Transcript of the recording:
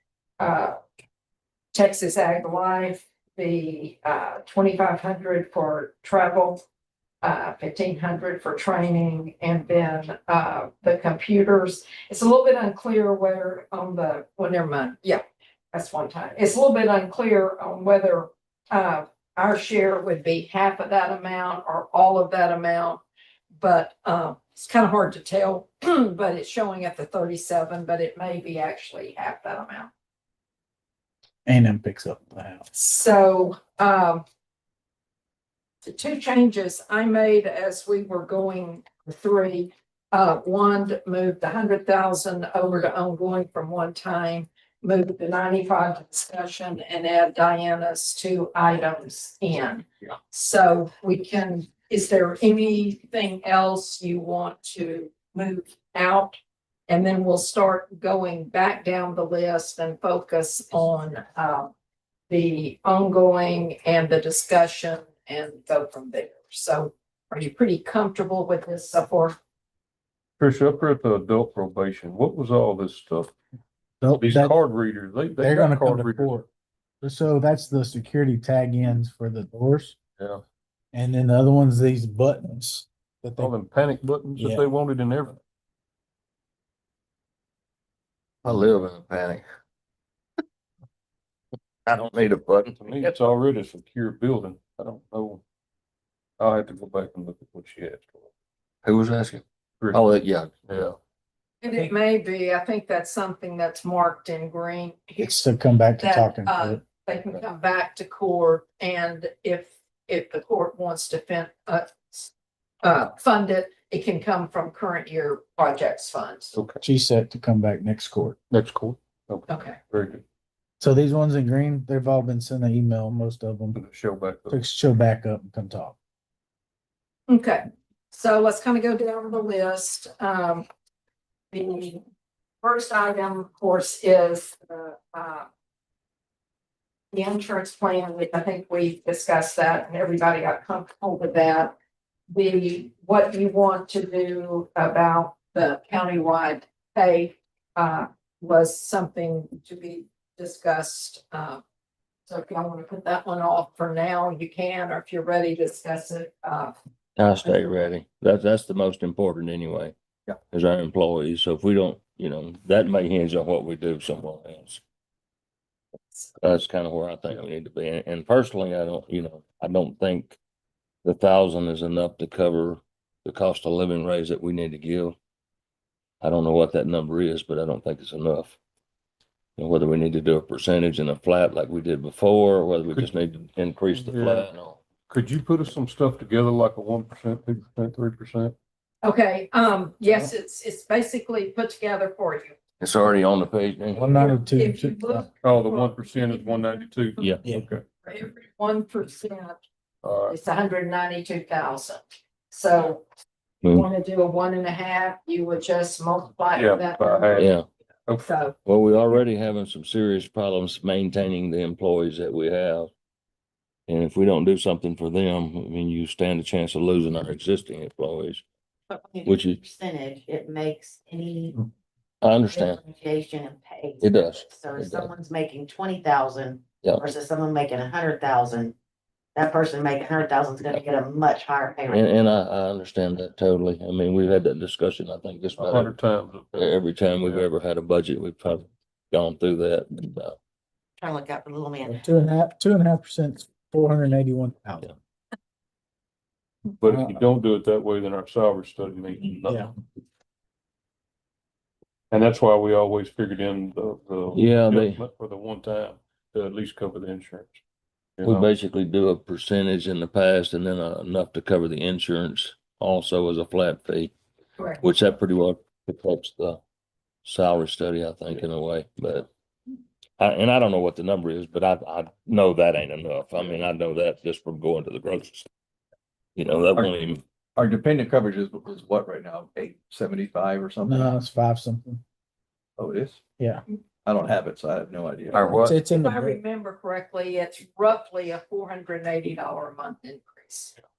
Uh, Texas Ag Life, the uh twenty-five hundred for travel, uh fifteen hundred for training, and then uh the computers. It's a little bit unclear where on the, well, never mind, yeah, that's one time. It's a little bit unclear on whether uh our share would be half of that amount or all of that amount. But um, it's kind of hard to tell, but it's showing at the thirty-seven, but it may be actually half that amount. And M picks up the house. So, um, the two changes I made as we were going three, uh, one to move the hundred thousand over to ongoing from one time, move the ninety-five to discussion and add Diana's two items in. Yeah. So we can, is there anything else you want to move out? And then we'll start going back down the list and focus on, um, the ongoing and the discussion and go from there. So are you pretty comfortable with this so far? Chris, up here at the adult probation, what was all this stuff? So These that- card readers, they. they they're got gonna come card to readers. court. So that's the security tag ends for the doors. Yeah, And then the other one's these buttons that all they, them panic buttons that Yeah. they wanted in everything. I live in a panic. I don't need a button. To me, it's already a secure building. I don't know. I'll have to go back and look at what she asked for. Who was asking? Chris, Oh, yeah. Yeah, And it may be, I think that's something that's marked in green. here. it's to come back to That, talking. uh, to it. They can come back to court and if, if the court wants to fin, uh, s- uh, fund it, it can come from current year projects funds. okay, She said to come back next court. next court. Okay, Okay. very good. So these ones in green, they've all been sent an email, most of I'm them. gonna show back. up. So show back up and come talk. Okay, so let's kind of go down the list. Um, the first item, of course, is, uh, uh, the insurance plan, which I think we discussed that and everybody got comfortable with that. The, what you want to do about the countywide pay, uh, was something to be discussed, uh, so if y'all want to put that one off for now, you can, or if you're ready to discuss it, uh, I stay ready. That's, that's the most important anyway. Yeah. Is our employees. So if we don't, you know, that may hinge on what we do somewhere else. That's kind of where I think we need to be. And- And personally, I don't, you know, I don't think the thousand is enough to cover the cost of living raise that we need to give. I don't know what that number is, but I don't think it's enough. And whether we need to do a percentage in a flat like we did before, or whether we just need to increase the Yeah. flat and all. Could you put us some stuff together like a one percent, two percent, three percent? Okay, um, yes, it's, it's basically put together for you. It's already on the page. ain't it? One ninety-two. If you look Oh, the one percent is one ninety-two? Yeah. Yeah. Okay, for every one percent, all right. it's hundred and ninety-two thousand. So you Hmm. want to do a one and a half, you would just multiply Yeah, that. by number. half. Yeah, Okay, So, well, we're already having some serious problems maintaining the employees that we have. And if we don't do something for them, I mean, you stand a chance of losing our existing employees, But when you which do is, percentage, it makes any I understand. differentiation in pay. It does. So if It does. someone's making twenty thousand Yeah. versus someone making a hundred thousand, that person making a hundred thousand is gonna get a much higher pay And, rate. and I, I understand that totally. I mean, we've had that discussion, I think, just a about every- hundred times. every time we've Yeah. ever had a budget, we've probably gone through that. And, uh, Trying to look out for the little man. Two and a half, two and a half percent, four hundred and eighty-one thousand. Uh-huh. But if you don't do it that way, then our salary study means Yeah. nothing. And that's why we always figured in the, the. Yeah, they- adjustment For the one time, to at least cover the insurance. You We know? basically do a percentage in the past and then uh, enough to cover the insurance also as a flat fee. correct. Which that pretty well protects the salary study, I think, in a way, but. I, and I don't know what the number is, but I, I know that ain't enough. I mean, I know that just from going to the grocery. store. You know, that won't even, Our dependent coverage is, is what right now, eight seventy-five or No, something? it's five something. Oh, it is? Uh, Yeah. I don't have it, so I have no idea. Our It's- what? It's in If the. I brick. remember correctly, it's roughly a four hundred and eighty dollar a month increase.